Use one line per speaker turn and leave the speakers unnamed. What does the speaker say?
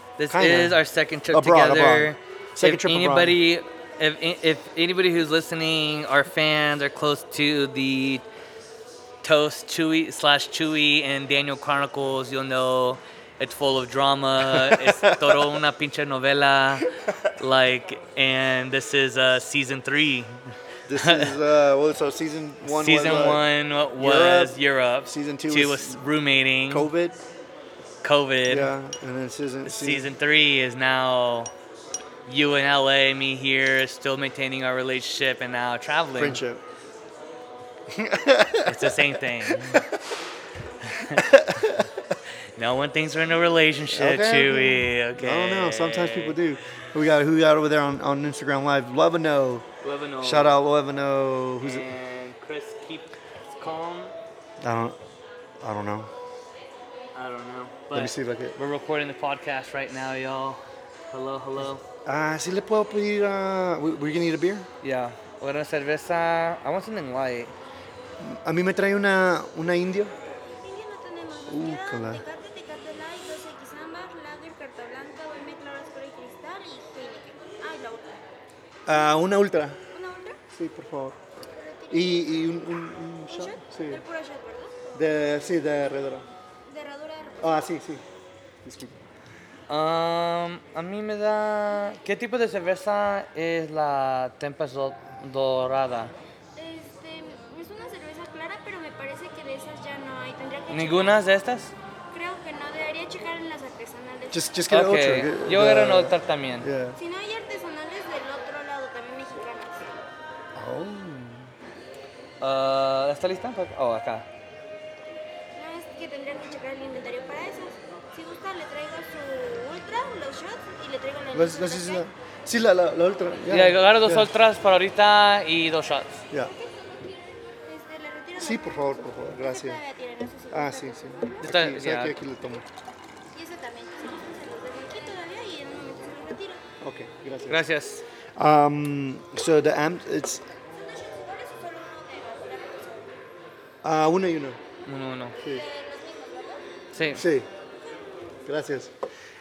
This
Kinda.
is our second trip
Abroad,
together.
abroad. Second
if
trip abroad.
anybody, If, if anybody who's listening, our fans are close to the Toast Chewy slash Chewy and Daniel Chronicles, you'll know it's full of drama. it's todo una pinche novela. Like, and this is uh, season three.
This is uh, well, so season one.
season
was, uh,
one was Europe.
Season two was
was, roommating.
COVID.
COVID.
Yeah, and then season
Season three is now you in LA, me here, still maintaining our relationship and now traveling.
friendship.
It's the same thing. no one thinks we're in a relationship,
Okay,
Chewy. Okay.
I don't know. Sometimes people do. Who we got? Who we got over there on, on Instagram Live? Levino.
Lebanon
Shout out Levino. Who's it?
and Chris keeps calm.
I don't. I don't know.
I don't know. But
Let me see if I can.
We're recording the podcast right now, y'all. Hello, hello.
Ah, si le puedo pedir. Uh, we, we're gonna need a beer.
Yeah. Una cerveza. I want something light.
A mí me trae una una indio.
India no tenemos. Nos
Uh,
queda
cala.
Tecate, Tecate Light, 2X Ámbar, Lager, Carta Blanca, Olmec, Claras, Cora y Cristal y Heineken. Ay, la otra.
Ah, una ultra.
¿Una otra?
Sí, por favor.
¿Pero tiene
Y, y un, un- un
un
shot.
shot?
Sí.
El puro shot, ¿verdad?
De sí de alrededor.
De herradura de reposo.
Ah, sí, sí. Disculpe.
Um, a mí me da. ¿Qué tipo de cerveza es la Tempas do- Dorada?
Este, es una cerveza clara, pero me parece que de esas ya no hay. Tendría que
¿Ninguna de estas?
checar. Creo que no, debería checar en las artesanales.
Just just get an
Okay.
ultra.
Yo era
The-
notar también.
Yeah.
Si no hay artesanales del otro lado, también mexicanas.
Oh.
Ah, ¿Está lista? Oh, acá.
No es que tendría que checar el inventario para esas. Si gusta, le traigo su ultra, los shots y le traigo la
Let's,
India
let's
Tecate.
use that. Sí, la, la, la ultra.
Y
Yeah.
agarro dos
yeah.
ultras para ahorita y dos shots.
Yeah.
Este, le retiro
Sí,
la-
por favor, por favor.
Creo que
Gracias.
todavía tienen, no sé si
Ah,
gusta
sí,
que
sí.
se ponga.
Aquí,
Está-
o sea,
yeah.
aquí, aquí lo tomo.
Y ese también. Si gustan, se los dejo aquí todavía y en un momento se los retiro.
Okay, gracias.
Gracias.
Um, so the amp, it's
¿Son dos shots iguales o solo uno de basura?
uh, uno y uno.
Uno, uno.
Sí.
De los mismos, ¿verdad?
Sí.
Sí. Gracias.